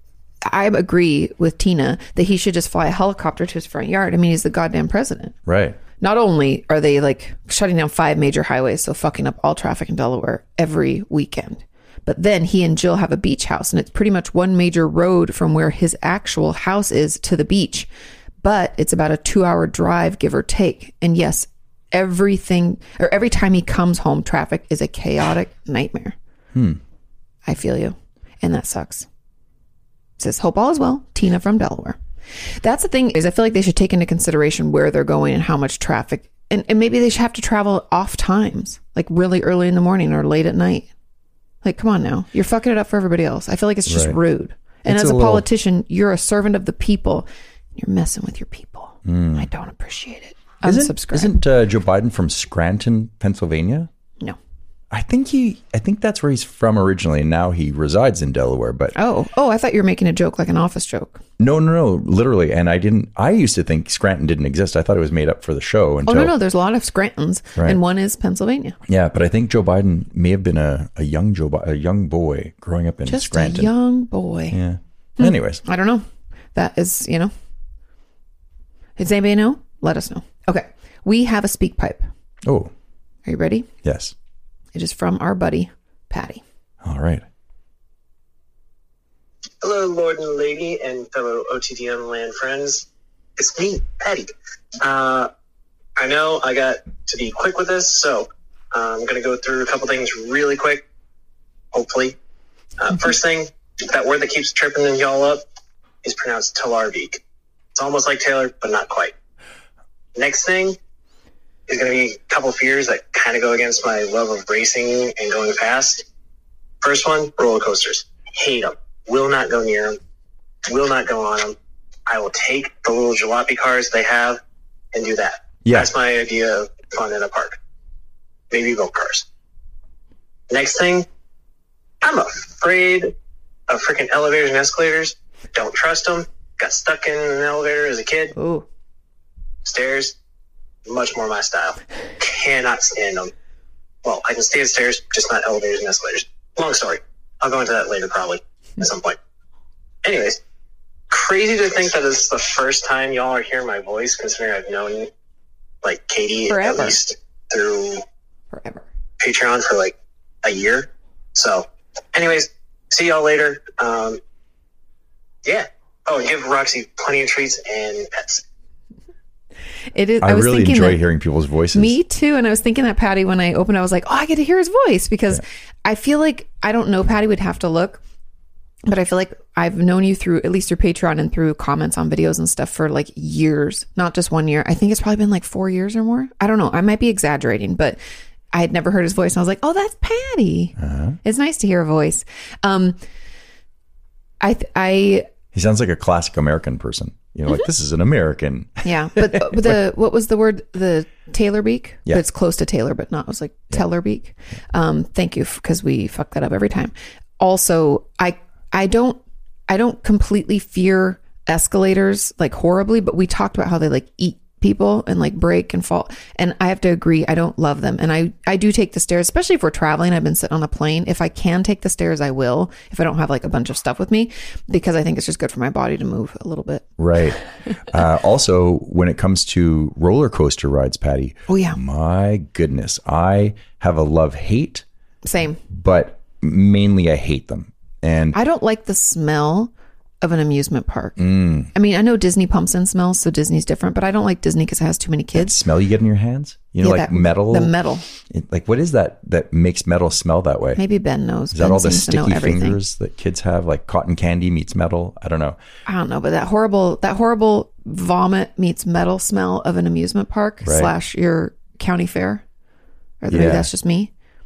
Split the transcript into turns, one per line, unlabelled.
I agree with Tina that he should just fly a helicopter to his front yard. I mean, he's the goddamn president.
Right.
not only are they like shutting down five major highways, so fucking up all traffic in Delaware every weekend, but then he and Jill have a beach house, and it's pretty much one major road from where his actual house is to the beach. But it's about a two hour drive, give or take. And yes, everything or every time he comes home, traffic is a chaotic nightmare. I feel you. And that sucks. It says, Hope all is well. Tina from Delaware. That's the thing is I feel like they should take into consideration where they're going and how much traffic and, and maybe they should have to travel off times, like really early in the morning or late at night. Like, come on now. You're fucking it up for everybody else. I feel like it's just
Right.
rude. And
It's
as
a
a,
little-
politician, you're a servant of the people. You're messing with your people. I don't appreciate it. Unsubscribe.
Hmm. Isn't, isn't uh, Joe Biden from Scranton, Pennsylvania?
no.
I think he. I think that's where he's from originally, and now he resides in Delaware. But
Oh, oh, I thought you were making a joke like an office joke.
no, no, no, literally. And I didn't. I used to think Scranton didn't exist. I thought it was made up for the show.
Oh
Until,
no, no, there's a lot of Scrantons,
Right.
and one is Pennsylvania.
Yeah, but I think Joe Biden may have been a, a young Joe, Bi- a young boy growing up in
Just
Scranton.
a young Hmm. boy.
yeah. Anyways,
I don't know. That is, you know. Does anybody know? Let us know. Okay. We have a speak pipe.
oh
Are you ready?
yes,
It is from our buddy, Patty.
all right.
Hello, Lord and Lady, and fellow OTDM land friends. It's me, Patty. Uh, I know I got to be quick with this, so uh, I'm going to go through a couple things really quick, hopefully. Uh, first thing, that word that keeps tripping y'all up is pronounced Talarvik. It's almost like Taylor, but not quite. Next thing is going to be a couple fears that kind of go against my love of racing and going fast. First one, roller coasters. Hate them. Will not go near them. Will not go on them. I will take the little jalopy cars they have and do that.
Yeah.
That's my idea of fun in a park. Maybe go cars. Next thing, I'm afraid of freaking elevators and escalators. Don't trust them. Got stuck in an elevator as a kid
Oh,
stairs much more my style cannot stand them well i can stand stairs just not elevators and escalators long story i'll go into that later probably at some point anyways crazy to think that this is the first time y'all are hearing my voice considering i've known like katie
Forever.
at least through
forever.
Patreon for like a year. So, anyways, see y'all later. Um, yeah. Oh, and give Roxy plenty of treats and pets.
It is.
I,
I, was
really
thinking
enjoy
that,
hearing people's voices.
Me too. And I was thinking that Patty when I opened, I was like, oh, I get to hear his voice because I feel like I don't know. Patty would have to look, but I feel like I've known you through at least through Patreon and through comments on videos and stuff for like years, not just one year. I think it's probably been like four years or more. I don't know. I might be exaggerating, but I had never heard his voice. And I was like, oh, that's Patty. It's nice to hear a voice. Um, I, th- I,
He sounds like a classic American person. You know, like
Mm-hmm.
this is an American.
Yeah, but uh, but the what was the word? The Taylor beak.
Yeah.
But it's close to Taylor, but not. It was like Teller beak. Um, thank you because we fuck that up every time. Also, I I don't I don't completely fear escalators like horribly, but we talked about how they like eat people and like break and fall. And I have to agree, I don't love them. And I I do take the stairs, especially if we're traveling. I've been sitting on a plane. If I can take the stairs, I will. If I don't have like a bunch of stuff with me, because I think it's just good for my body to move a little bit.
Right. Uh, also, when it comes to roller coaster rides, Patty,
Oh yeah,
my goodness, I have a love hate,
same.
but mainly I hate them. And
I don't like the smell of an amusement park. I mean, I know Disney pumps in smells, so Disney's different, but I don't like Disney because it has too many
that
kids.
smell you get in your hands, you know,
Yeah,
like
that-
metal.
The metal.
It- like what is that that makes metal smell that way?
Maybe Ben knows.
Is that
ben
all the
seems to know
sticky
everything.
fingers that kids have, like cotton candy meets metal? I don't know.
I don't know, but that horrible, that horrible vomit meets metal smell of an amusement park
Right.
slash your county fair, or maybe
Yeah.
that's just me.